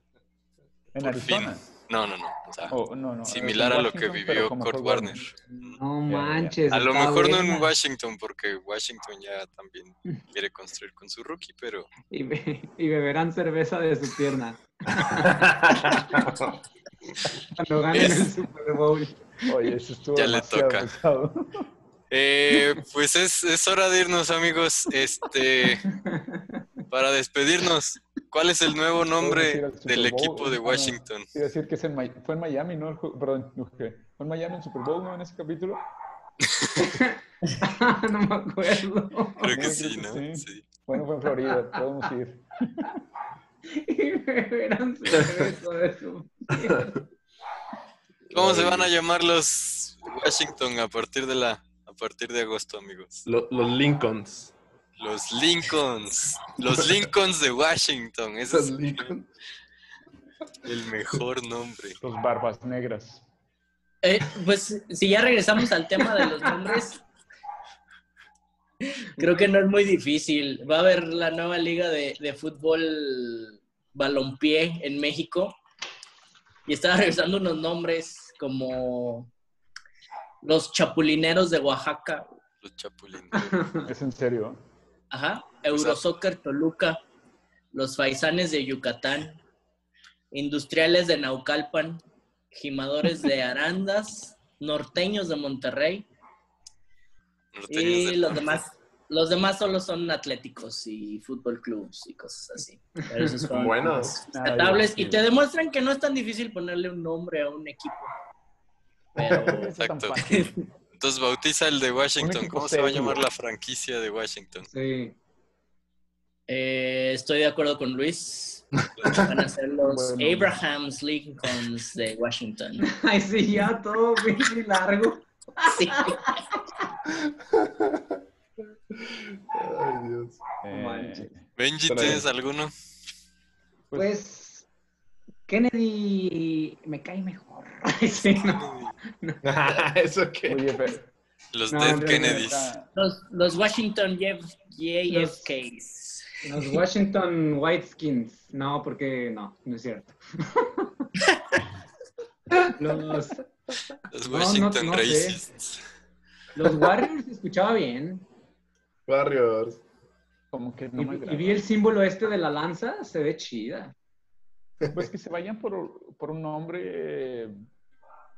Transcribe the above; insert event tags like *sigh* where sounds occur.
En Por Arizona. No, no, no. o sea, Oh, no, no, similar a lo que vivió Kurt Warner. No manches. A lo mejor no en. Washington, porque Washington ya también quiere construir con su rookie, pero Y, be- y beberán cerveza de su pierna *laughs* cuando ganen el Es- Super Bowl. Oye, eso estuvo Ya le toca. Eh, pues es, es hora de irnos, amigos. Este, *laughs* para despedirnos, ¿cuál es el nuevo nombre del equipo de Ah. Washington? Quiero decir que es en fue en Miami, ¿no? Perdón, fue en Miami en Super Bowl, ¿no? En ese capítulo. *laughs* no me acuerdo. Creo que sí, ¿no? que sí. Sí. Bueno, fue en Florida, podemos ir. *laughs* Y beberán cerveza de su pierna. ¿Cómo se van a llamar los Washington a partir de la a partir de agosto, amigos? Lo- los Lincolns. Los Lincolns. Los Lincolns de Washington. Ese Los es Lincolns. el mejor nombre. Los barbas negras. Eh, pues si ya regresamos al tema de los nombres, creo que no es muy difícil. Va a haber la nueva liga de, de fútbol balompié en México y estaba revisando unos nombres como los chapulineros de Oaxaca, Los Chapulines. *laughs* Es en serio. ajá, Eurosoccer Toluca, los faisanes de Yucatán, industriales de Naucalpan, gimadores de *laughs* Arandas, norteños de Monterrey Norteños Y los demás, los demás solo son atléticos y fútbol clubs y cosas así. Pero esos *laughs* son Buenos. Ah, y te demuestran que no es tan difícil ponerle un nombre a un equipo. Pero *laughs* Exacto. Entonces bautiza el de Washington. ¿Cómo se va a llamar la franquicia de Washington? Sí. eh, estoy de acuerdo con Luis. *laughs* Van a ser los Bueno. Abrahams Lincolns de Washington. *laughs* Ay, sí, ya todo muy largo. Sí. Ay, Dios. Eh, manches. Benji, ¿tienes alguno? pues, Kennedy me cae mejor. Ay, sí, no. *laughs* ¿Eso qué? oye, pero, Los No, Dead Kennedys. Los, los Washington JF JFKs. Los Washington Whiteskins. No, porque no, no es cierto. *laughs* los, Los No, no- Washington no sé. Racists. los Warriors se escuchaba bien. Warriors. como que no Y, me y vi el símbolo este de la lanza, se ve chida. Pues que se vayan por, por un nombre